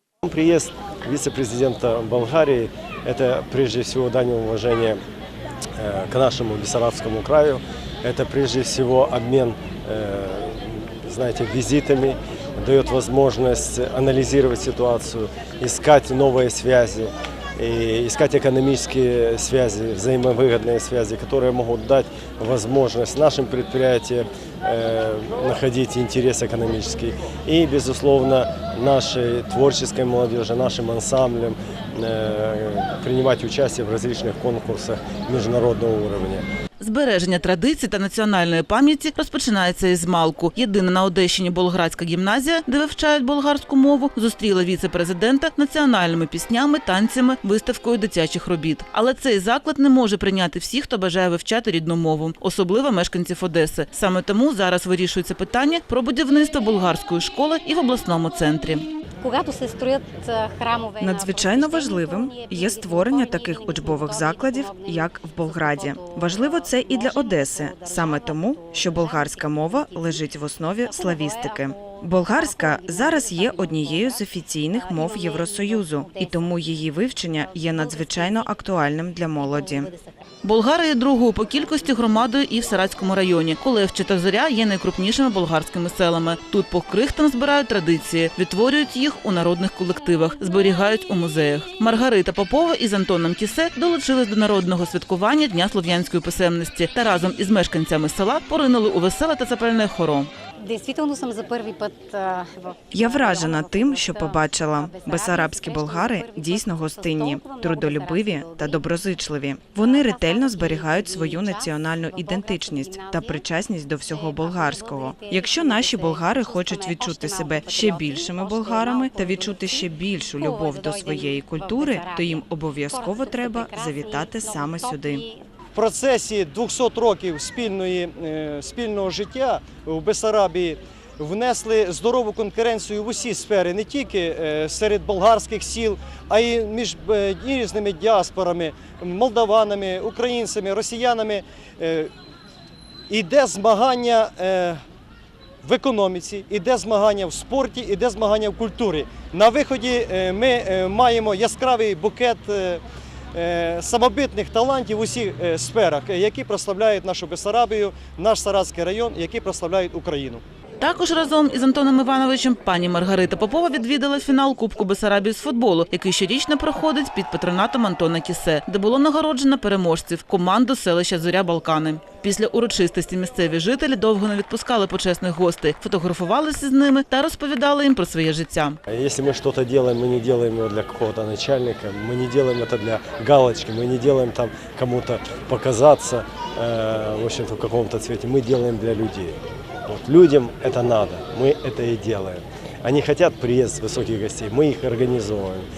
Приезд вице-президента Болгарии – это прежде всего дань уважения э, к нашему Бессарабскому краю. Это прежде всего обмен, э, знаете, визитами, дает возможность анализировать ситуацию, искать новые связи, и искать экономические связи, взаимовыгодные связи, которые могут дать возможность нашим предприятиям э, находить интерес экономический. И, безусловно, нашей творческой молодежи, нашим ансамблям э, принимать участие в различных конкурсах международного уровня. Збереження традицій та національної пам'яті розпочинається із Малку. Єдина на Одещині Болградська гімназія, де вивчають болгарську мову, зустріла віце-президента національними піснями, танцями, виставкою дитячих робіт. Але цей заклад не може прийняти всіх, хто бажає вивчати рідну мову, особливо мешканців Одеси. Саме тому зараз вирішується питання про будівництво болгарської школи і в обласному центрі. Когато се строят храмове Надзвичайно важливим є створення таких учбових закладів, як в Болграді. Важливо це і для Одеси, саме тому, що болгарська мова лежить в основі славістики. Болгарська зараз є однією з офіційних мов Євросоюзу, і тому її вивчення є надзвичайно актуальним для молоді. Болгари є другою по кількості громадою і в Саратському районі. Колевче та зоря є найкрупнішими болгарськими селами. Тут по крихтам збирають традиції, відтворюють їх у народних колективах, зберігають у музеях. Маргарита Попова із Антоном Кісе долучились до народного святкування Дня слов'янської писемності та разом із мешканцями села поринули у веселе та запальне хоро. Я вражена тим, що побачила. Бесарабські болгари дійсно гостинні, трудолюбиві та доброзичливі. Вони ретельно зберігають свою національну ідентичність та причасність до всього болгарського. Якщо наші болгари хочуть відчути себе ще більшими болгарами та відчути ще більшу любов до своєї культури, то їм обов'язково треба завітати саме сюди. В процесі 200 років спільної, е, спільного життя в Бесарабії внесли здорову конкуренцію в усі сфери, не тільки е, серед болгарських сіл, а й між е, різними діаспорами, молдаванами, українцями, росіянами. Е, Іде змагання в економіці, іде змагання в спорті, іде змагання в культурі. На виході ми маємо яскравий букет самобитних талантів в усіх сферах, які прославляють нашу Бесарабію, наш Саратський район, які прославляють Україну. Також разом із Антоном Івановичем пані Маргарита Попова відвідала фінал Кубку Бесарабії з футболу, який щорічно проходить під патронатом Антона Кісе, де було нагороджено переможців команду селища Зоря Балкани. Після урочистості місцеві жителі довго не відпускали почесних гостей, фотографувалися з ними та розповідали їм про своє життя. Якщо ми щось робимо, ми не робимо для якогось начальника, ми не робимо це для галочки, ми не робимо там кому-то показатися э, в, в якомусь цвіті, ми робимо для людей. Вот людям это надо, мы это и делаем. Они хотят приезд высоких гостей, мы их организовываем.